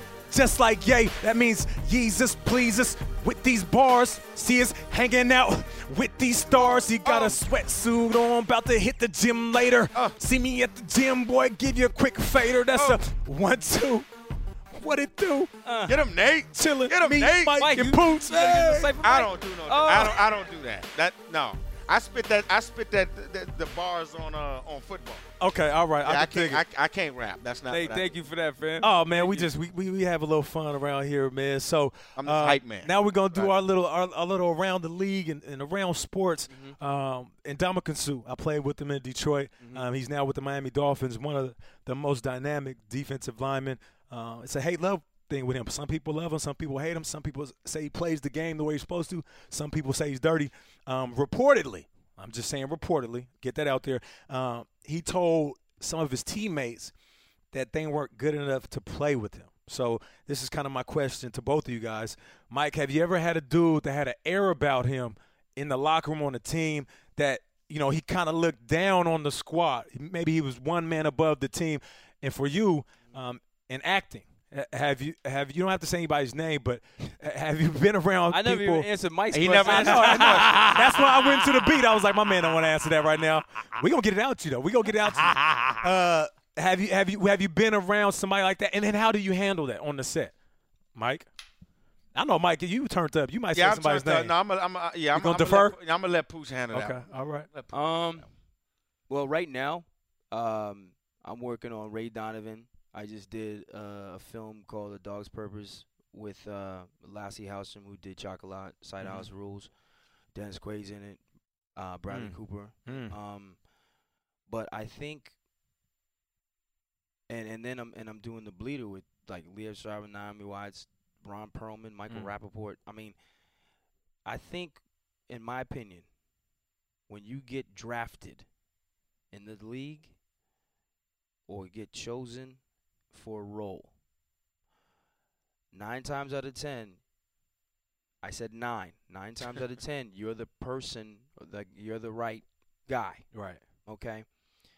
just like yay. That means Jesus pleases with these bars. See us hanging out with these stars. You got a Oh. sweatsuit on, about to hit the gym later. See me at the gym, boy. Give you a quick fader. That's Oh. a one two. What it do? get him, Nate. Chillin'. Get him, uh, me, Nate. Mike, Mike, and you- Pooch. Hey. I don't do no. I don't. I don't do that. That no. I spit that. I spit that. The, the bars on uh on football. Okay, all right. Yeah, I I can dig can't. it. I, I can't rap. That's not. what I do. you for that, fam. Oh man, we just we, we, we have a little fun around here, man. So uh, I'm the hype man. Now we're gonna do Right. our little our, our little around the league and, and around sports. Mm-hmm. Um, and Dominican Sue, I played with him in Detroit. Um, he's now with the Miami Dolphins, one of the most dynamic defensive linemen. Uh, it's a hate love thing with him. Some people love him, some people hate him, some people say he plays the game the way he's supposed to, some people say he's dirty. Um, reportedly, I'm just saying reportedly, get that out there. Um, he told some of his teammates that they weren't good enough to play with him. So this is kind of my question to both of you guys. Mike, have you ever had a dude that had an air about him in the locker room on the team that you know he kind of looked down on the squad? Maybe he was one man above the team. And for you, um, in acting, ha- have you have you don't have to say anybody's name, but ha- have you been around I never people? even answered Mike's He question. never I know, answered- I know. That's why I went to the beat. I was like, my man, don't want to answer that right now. We gonna get it out to you though. We gonna get it out to you. Uh, have you have you have you been around somebody like that? And then how do you handle that on the set, Mike? I know, Mike. You turned up. You might Yeah, say I'm somebody's name. trying to- No, I'm. A, I'm. A, uh, yeah, I'm. gonna I'm defer? Let, I'm gonna let Pooch handle that. okay, one. all right. Let Pooch- Um, well, right now, um, I'm working on Ray Donovan. I just did uh, a film called The Dog's Purpose with uh, Lassie Housen, who did Chocolat, Side Mhm. House Rules, Dennis Quaid's in it, uh, Bradley Mm. Cooper. Um, but I think, and and then I'm and I'm doing the bleeder with like Leah Shriver, Naomi Watts, Ron Perlman, Michael Mm. Rappaport. I mean, I think, in my opinion, when you get drafted in the league or get chosen for a role, nine times out of ten, I said nine, nine times out of ten, you're the person, like you're the right guy Right. okay